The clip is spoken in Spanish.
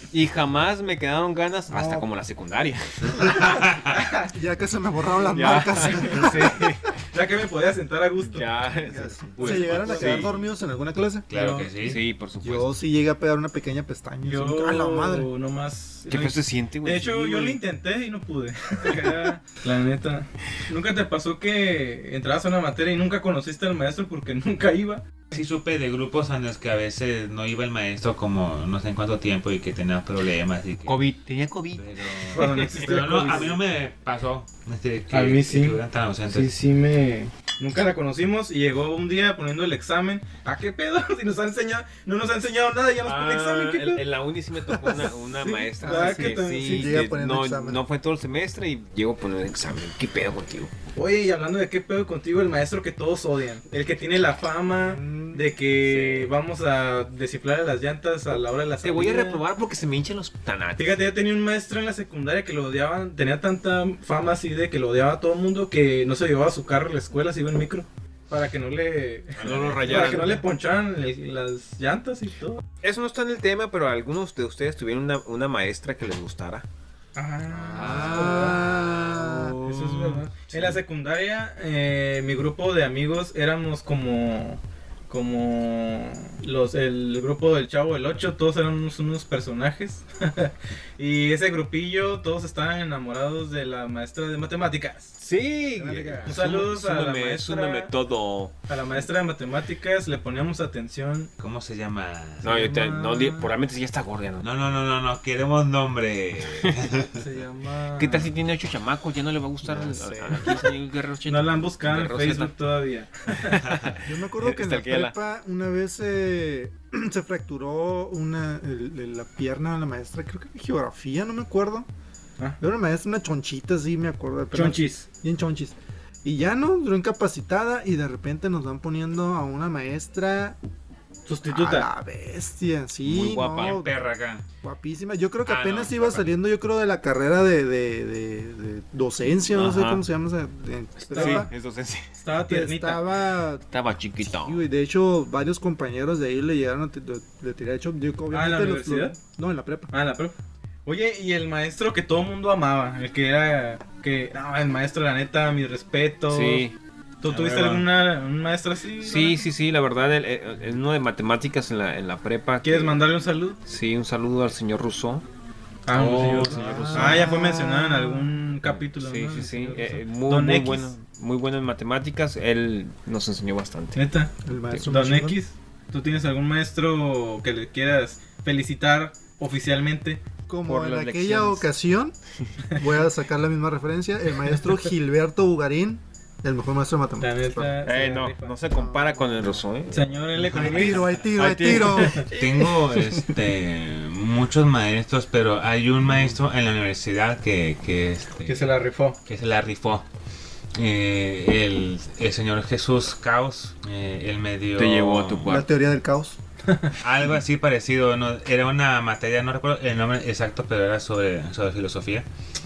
Y jamás me quedaron ganas hasta como la secundaria. Ya que se me borraron las Ya. marcas. Sí. Ya que me podía sentar a gusto. Ya, ¿Se llegaron a quedar dormidos en alguna clase? Pues, Claro que sí. Sí, por supuesto. Yo sí llegué a pegar una pequeña pestaña. Yo así, ¡A la madre! nomás. ¿Qué feo se siente, güey? De hecho, Sí, yo güey. lo intenté y no pude. Ya, la neta. ¿Nunca te pasó que entrabas a una materia y nunca conociste al maestro porque nunca iba? Sí supe de grupos en los que a veces no iba el maestro como no sé en cuánto tiempo y que tenía problemas y que... COVID, tenía COVID. Pero, pero no, a mí no me pasó. este, que- a mí que sí. estuvieran tan ausentes. Sí, sí me. Nunca la conocimos y llegó un día poniendo el examen. ¿A qué pedo? Si nos ha enseñado, no nos ha enseñado nada, ya nos pone el examen. Ah, ¿Qué pedo? en, en la uni sí me tocó una, una Sí, maestra ¿verdad que que también? sí, Sí, llega que a poner no, examen. no fue todo el semestre y llegó a poner el examen. ¿Qué pedo contigo? Oye, y hablando de qué pedo contigo, el maestro que todos odian. El que tiene la fama Mm, de que vamos a descifrar las llantas a la hora de la Te salida. voy a reprobar porque se me hinchan los tanates. Fíjate, yo tenía un maestro en la secundaria que lo odiaban, tenía tanta fama así de que lo odiaba a todo el mundo que no se llevaba su carro a la escuela, se iba en micro. Para que no le. no lo Para rayaran. que no le poncharan el- las llantas y todo. Eso no está en el tema, pero algunos de ustedes tuvieron una, una maestra que les gustara. Ah, eso es verdad. En la secundaria, eh, mi grupo de amigos éramos como. Como los, el grupo del Chavo del 8, todos éramos unos personajes. y ese grupillo, todos estaban enamorados de la maestra de matemáticas. Sí, un saludo a la maestra. todo. A la maestra de matemáticas le poníamos atención. ¿Cómo se llama? No, yo te, no, di- probablemente sí ya está gorda, ¿no? No, no, no, no, no, queremos nombre. Se llama. ¿Qué tal si tiene ocho chamacos? Ya no le va a gustar. al- al- aquí el señor Guerrero Chen- No la han buscado en Guerrero Zeta. Facebook todavía. Yo me Eh, acuerdo que en la Stalkeala. prepa una vez eh, se fracturó una, el- el- la pierna de la maestra, creo que de geografía, no me acuerdo. Ah. Era una maestra, una chonchita, sí, me acuerdo. pero- Chonchis. Bien chonchis. Y ya no, duró incapacitada y de repente nos van poniendo a una maestra Sustituta. Ah, A la bestia, sí. Muy guapa, no, bien perra acá. Guapísima. Yo creo que Ah, apenas no, iba guapa. saliendo, yo creo, de la carrera de, de- de- de docencia, no sé Ajá. cómo se llama. esa- de- Sí, prepa. eso sí. sí. Estaba Que tiernita. estaba Estaba chiquito. y güey, de hecho, varios compañeros de ahí le llegaron a ti- le- le tirar hecho. Yo, Ah, ¿en la obviamente, los- universidad? los- no, en la prepa. Ah, la prepa. Oye, y el maestro que todo el mundo amaba, el que era que no, el maestro la neta, mi respeto. Sí. ¿Tú La tuviste hueva. alguna un maestro así? Sí, sí, sí, la verdad, el, el- el uno de matemáticas en la, en la prepa. ¿Quieres que- mandarle un saludo? Sí, un saludo al señor Rousseau. Ah, Oh, un señor. señor Rousseau. Ah, ya fue mencionado en algún capítulo. Sí, ¿no? sí, El sí. señor eh, Rousseau. muy, Don muy X. bueno. Muy bueno en matemáticas. Él nos enseñó bastante. Neta. El maestro Don Machingón. X, ¿tú tienes algún maestro que le quieras felicitar oficialmente? Como por en las aquella lecciones? ocasión, voy a sacar la misma referencia, el maestro Gilberto Bugarín, el mejor maestro de La matemáticas. neta. Eh, no, no se compara con el Rousseau, ¿eh? Señor L. Hay Cornelius. tiro, hay tiro, hay Ahí tiro. tiro. Tengo este muchos maestros, pero hay un maestro en la universidad que, que, este, Que se la rifó. que se la rifó. Eh, el, el señor Jesús Caos, eh, él me dio... Te llevó a tu La teoría del caos. Algo así parecido, no, era una materia, no recuerdo el nombre exacto, pero era sobre, sobre filosofía